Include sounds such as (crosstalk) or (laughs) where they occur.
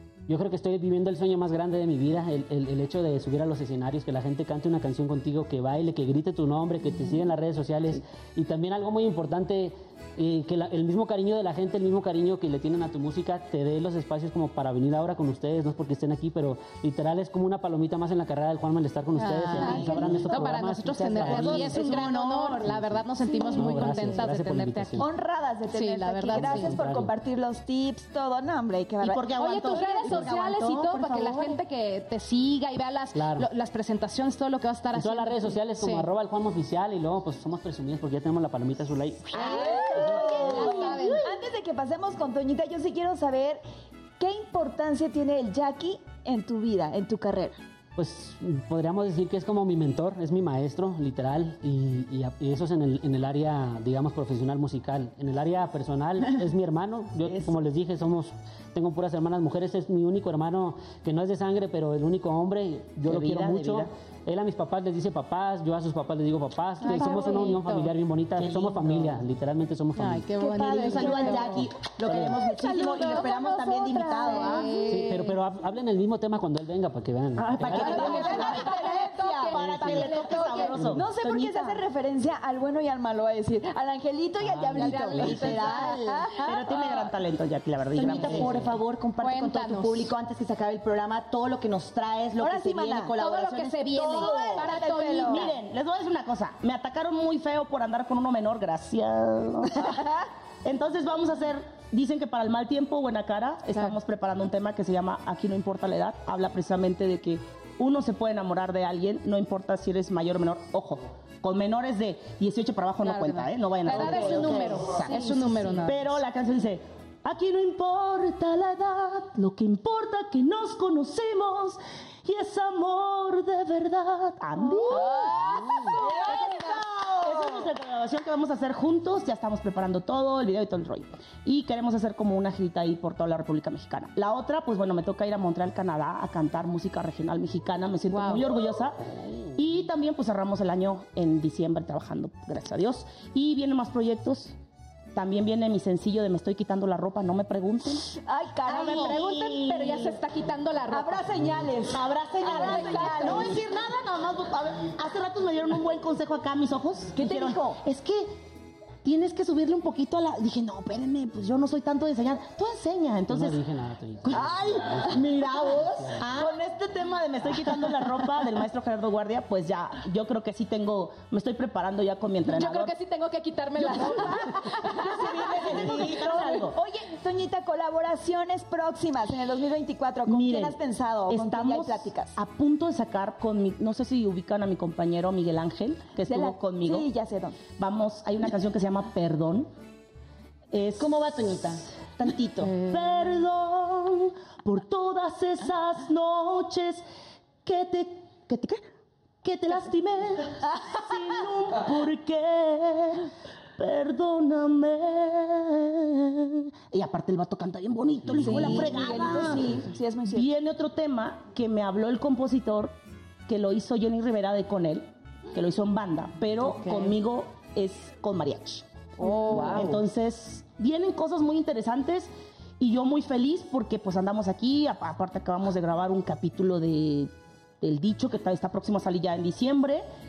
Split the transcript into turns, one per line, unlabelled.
yo creo que estoy viviendo el sueño más grande de mi vida, el, el- el hecho de subir a los escenarios, que la gente cante una canción contigo, que baile, que grite tu nombre, que te siga en las redes sociales y también algo muy importante, eh, que la- el mismo cariño de la gente, el mismo cariño que le tienen a tu música, te dé los espacios como para venir ahora con ustedes, no es porque estén aquí, pero literal es como una palomita más en la carrera del Juanma el estar con ustedes,
Ay,
y sabrán estos
para nosotros
gracias.
aquí. Es un gran honor. La verdad nos sentimos
No,
muy
gracias,
contentas
gracias
de tenerte aquí.
Honradas de
Sí,
tenerte aquí. Gracias
sí.
por compartir los tips, todo, no, hombre, qué barbaridad.
porque
Oye,
aguantó?
tus redes
¿Porque
sociales y todo para que la gente que te siga y vea las,
Claro.
lo- las presentaciones, todo lo que va a estar
En
haciendo.
todas las redes sociales como
Sí.
arroba el Juanma Oficial y luego pues somos presumidos porque ya tenemos la palomita azul ahí.
Saben.
Antes de que pasemos con Toñita, yo sí quiero saber qué importancia tiene el Jackie en tu vida, en tu carrera.
Pues podríamos decir que es como mi mentor, es mi maestro, literal, y, y eso es en el, en el área, digamos, profesional musical. En el área personal es mi hermano, yo (laughs) como les dije, somos, tengo puras hermanas mujeres, es mi único hermano que no es de sangre, pero el único hombre, yo
De
lo
vida,
quiero mucho. Él a mis papás les dice papás, yo a sus papás les digo papás,
Ay,
somos una unión familiar bien bonita,
Qué
somos
lindo.
familia, literalmente somos familia.
Ay, qué
Qué
bonito.
padre,
Un saludo a Jackie, lo queremos muchísimo y lo esperamos también de invitado. ¿ah?
Sí, pero, pero hab- hablen el mismo tema cuando él venga para que vean.
Ah, para que
vean.
vean para que le toque sabroso.
No sé por qué se hace referencia al bueno y al malo, a decir, al angelito y al diablito.
Pero tiene gran talento, Jackie, la verdad.
Toñita,
por favor, comparte con todo tu público antes que se acabe el programa todo lo que nos traes, lo
Ahora
que
sí,
se viene,
Todo lo que se viene.
todo el
para. Toñita.
Miren, les voy a decir una cosa. Me atacaron muy feo por andar con uno menor, gracias. (laughs) Entonces vamos a hacer, dicen que para el mal tiempo, buena cara, estamos preparando un tema que se llama Aquí no importa la edad. Habla precisamente de que uno se puede enamorar de alguien, no importa si eres mayor o menor. Ojo, con menores de 18 para abajo no cuenta. ¿eh? No vayan a
La edad es un número. Es un número, nada.
Pero la canción dice, aquí no importa la edad, lo que importa que nos conocemos y es amor de verdad. Esa es nuestra grabación que vamos a hacer juntos. Ya estamos preparando todo, el video y todo el rollo. Y queremos hacer como una girita ahí por toda la República Mexicana. La otra, pues bueno, me toca ir a Montreal, Canadá, a cantar música regional mexicana. Me siento
Wow.
muy orgullosa. Y también, pues cerramos el año en diciembre trabajando, gracias a Dios. Y vienen más proyectos. También viene mi sencillo de Me estoy quitando la ropa, no me pregunten.
Ay,
No
caray.
me pregunten, pero ya se está quitando la ropa.
Habrá señales.
Habrá señales.
Habrá señales.
No voy a decir nada, nada más. A ver, hace rato me dieron un buen consejo acá a mis ojos.
¿Qué te
Dijeron,
dijo?
Es que tienes que subirle un poquito a la. Dije, no, espérenme, pues yo no soy tanto de enseñar. Tú enseña.
Yo
Entonces.
no dije nada, Toñita. (laughs)
Ay, mira vos. Con este tema de me estoy quitando la ropa del maestro Gerardo Guardia, pues ya, yo creo que sí tengo, me estoy preparando ya con mi
Yo
entrenador.
creo que sí tengo que quitarme la ropa. (laughs)
Oye, Toñita, colaboraciones próximas en el 2024. ¿Con
Miren,
quién has pensado? ¿Con quién ya hay
estamos
pláticas?
a punto de sacar con mi, no sé si ubican a mi compañero Miguel Ángel, que estuvo
la-
conmigo.
Sí, ya sé dónde.
Vamos, hay una canción que se llama Perdón. Es
¿Cómo va, Toñita? Tantito.
Perdón por todas esas noches que te que te ¿qué? que te lastimé (laughs) sin un porqué. Perdóname. Y aparte el vato canta bien bonito, hijo de la fregada.
Sí, sí, es muy cierto.
Viene otro tema que me habló el compositor, que lo hizo Johnny Rivera de con él, que lo hizo en banda, pero conmigo es con mariachi. Entonces, vienen cosas muy interesantes y yo muy feliz porque pues andamos aquí, apa- aparte acabamos de grabar un capítulo de del dicho que está, está próximo a salir ya en diciembre.